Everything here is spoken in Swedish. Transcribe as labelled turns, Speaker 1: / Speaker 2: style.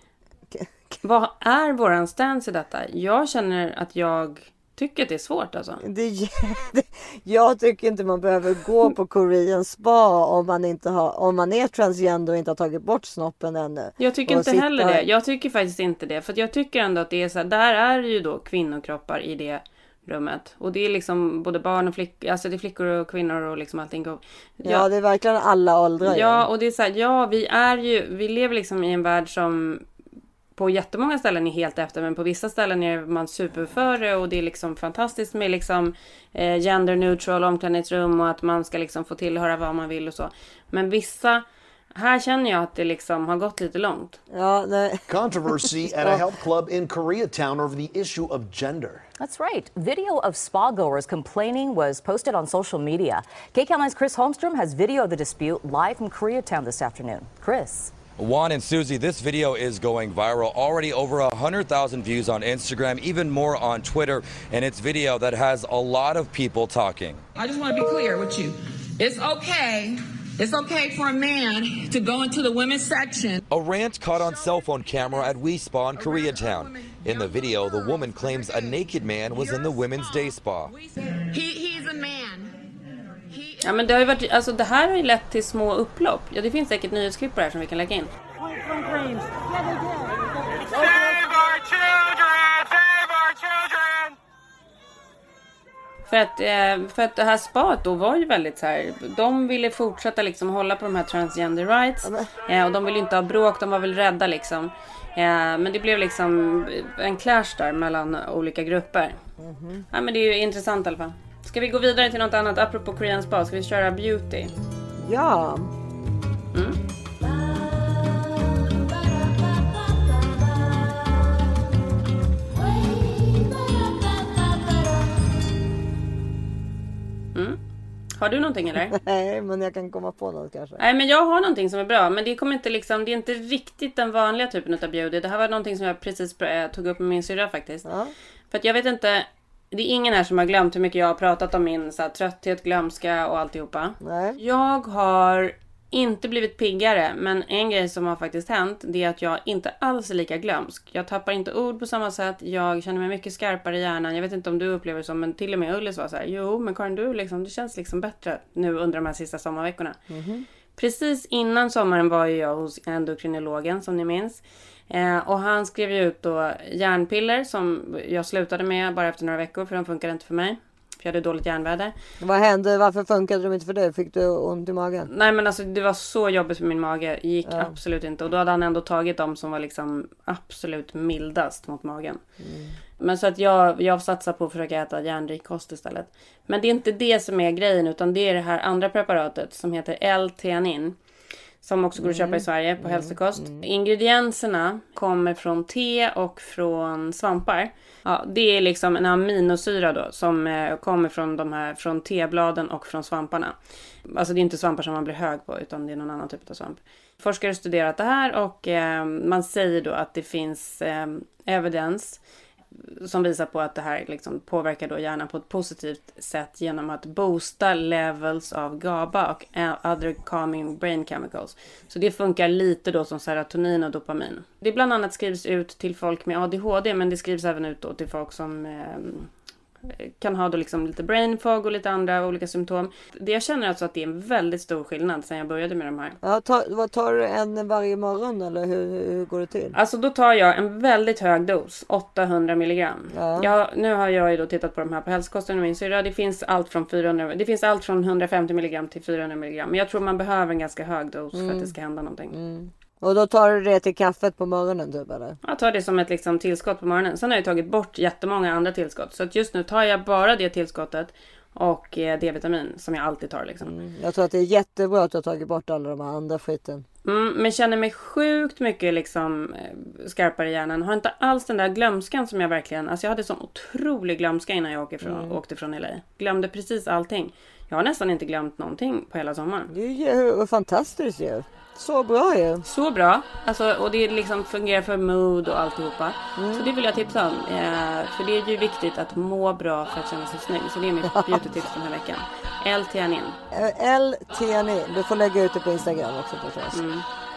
Speaker 1: Vad är våran stance i detta? Jag känner att jag tycker att det är svårt alltså.
Speaker 2: Det jag tycker inte man behöver gå på Korean spa om man, inte har, om man är transgender och inte har tagit bort snoppen ännu.
Speaker 1: Jag tycker inte heller det. Jag tycker faktiskt inte det. För jag tycker ändå att det är så här, där är ju då kvinnokroppar i det rummet. Och det är liksom både barn och flickor, alltså det är flickor och kvinnor och liksom allting. Och,
Speaker 2: Ja, det är verkligen alla åldrar.
Speaker 1: Ja, och det är så här, ja, vi är ju, vi lever liksom i en värld som på jättemånga ställen är helt efter, men på vissa ställen är man superföre och det är liksom fantastiskt med liksom eh, gender neutral omklädningsrum och att man ska liksom få tillhöra vad man vill och så. Men vissa, här känner jag att det liksom har gått lite långt.
Speaker 2: Ja, nej.
Speaker 3: Controversy at a health club in Koreatown over the issue of gender.
Speaker 4: That's right. Video of spa goers complaining was posted on social media. KCAL9's Chris Holmstrom has video of the dispute live from Koreatown this afternoon. Chris.
Speaker 5: Juan and Susie, this video is going viral. Already over 100,000 views on Instagram, even more on Twitter. And it's video that has a lot of people talking.
Speaker 6: I just want to be clear with you. It's okay. It's okay for a man to go into the women's section.
Speaker 5: A rant caught on cell phone camera at We Spa in Koreatown. In the video, the woman claims a naked man was in the women's day spa.
Speaker 6: He, he's a man.
Speaker 1: Ja men det har ju varit, alltså det här har ju lett till små upplopp. Ja det finns säkert nyhetsklipp på det här som vi kan lägga in. För att, eh, för att det här spat då var ju väldigt så här. De ville fortsätta liksom hålla på de här transgender rights. Eh, och de ville inte ha bråk, de var väl rädda liksom. Eh, men det blev liksom en clash där mellan olika grupper. Ja men det är ju intressant i alla fall. Ska vi gå vidare till något annat apropå Korean spa? Ska vi köra beauty?
Speaker 2: Ja.
Speaker 1: Har du någonting eller?
Speaker 2: Nej, men jag kan komma på något kanske.
Speaker 1: Nej men jag har någonting som är bra men det kommer inte liksom, det är inte riktigt den vanliga typen av beauty. Det här var någonting som jag precis eh, tog upp med min syrra faktiskt. För att jag vet inte, det är ingen här som har glömt hur mycket jag har pratat om min så här, trötthet, glömska och alltihopa.
Speaker 2: Nej.
Speaker 1: Jag har inte blivit piggare men en grej som har faktiskt hänt det är att jag inte alls är lika glömsk. Jag tappar inte ord på samma sätt. Jag känner mig mycket skarpare i hjärnan. Jag vet inte om du upplever det så men till och med Ullis var så här. Jo men Karin du liksom, det känns liksom bättre nu under de här sista sommarveckorna. Precis innan sommaren var ju jag hos endokrinologen som ni minns. Eh, och han skrev ju ut då järnpiller som jag slutade med bara efter några veckor för de funkade inte för mig. För jag hade dåligt järnväder.
Speaker 2: Vad hände? Varför funkade de inte för dig? Fick du ont i magen?
Speaker 1: Nej men alltså det var så jobbigt för min mage. Gick absolut inte. Och då hade han ändå tagit de som var liksom absolut mildast mot magen. Men så att jag, jag satsar på att försöka äta järnrik kost istället. Men det är inte det som är grejen utan det är det här andra preparatet som heter L-theanin. Som också går att köpa i Sverige på hälsokost. Ingredienserna kommer från te och från svampar. Ja, det är liksom en aminosyra då som eh, kommer från de här från tebladen och från svamparna. Alltså det är inte svampar som man blir hög på utan det är någon annan typ av svamp. Forskare har studerat det här och eh, man säger då att det finns eh, evidens som visar på att det här liksom påverkar då hjärnan på ett positivt sätt genom att boosta levels av GABA och other calming brain chemicals. Så det funkar lite då som serotonin och dopamin. Det bland annat skrivs ut till folk med ADHD men det skrivs även ut då till folk som eh, kan ha då liksom lite brain fog och lite andra olika symptom. Det jag känner alltså att det är en väldigt stor skillnad sen jag började med de här.
Speaker 2: Ja, ta, vad tar du en varje morgon eller hur, hur går det till?
Speaker 1: Alltså då tar jag en väldigt hög dos, 800 milligram.
Speaker 2: Ja.
Speaker 1: Jag, nu har jag ju då tittat på de här på hälsokosten och min syrra. Det finns allt från 400, det finns allt från 150 milligram till 400 milligram. Men jag tror man behöver en ganska hög dos för att det ska hända någonting.
Speaker 2: Och då tar du det till kaffet på morgonen typ eller?
Speaker 1: Jag tar det som ett liksom, tillskott på morgonen. Sen har jag tagit bort jättemånga andra tillskott. Så att just nu tar jag bara det tillskottet och eh, D-vitamin som jag alltid tar. Liksom.
Speaker 2: Jag tror att det är jättebra att du har tagit bort alla de här andra skiten.
Speaker 1: Mm, men känner mig sjukt mycket liksom, eh, skarpare i hjärnan. Har inte alls den där glömskan som jag verkligen... Alltså jag hade sån otrolig glömska innan jag åkte från, åkte från LA. Glömde precis allting. Jag har nästan inte glömt någonting på hela sommaren.
Speaker 2: Det är ju fantastiskt ju. Så bra ju.
Speaker 1: Så bra. Alltså, och det liksom fungerar för mood och alltihopa. Så det vill jag tipsa om. Eh, för det är ju viktigt att må bra för att känna sig snygg. Så det är mitt beauty-tips den här veckan. L-theanin.
Speaker 2: L-theanin. Du får lägga ut det på Instagram också förstås.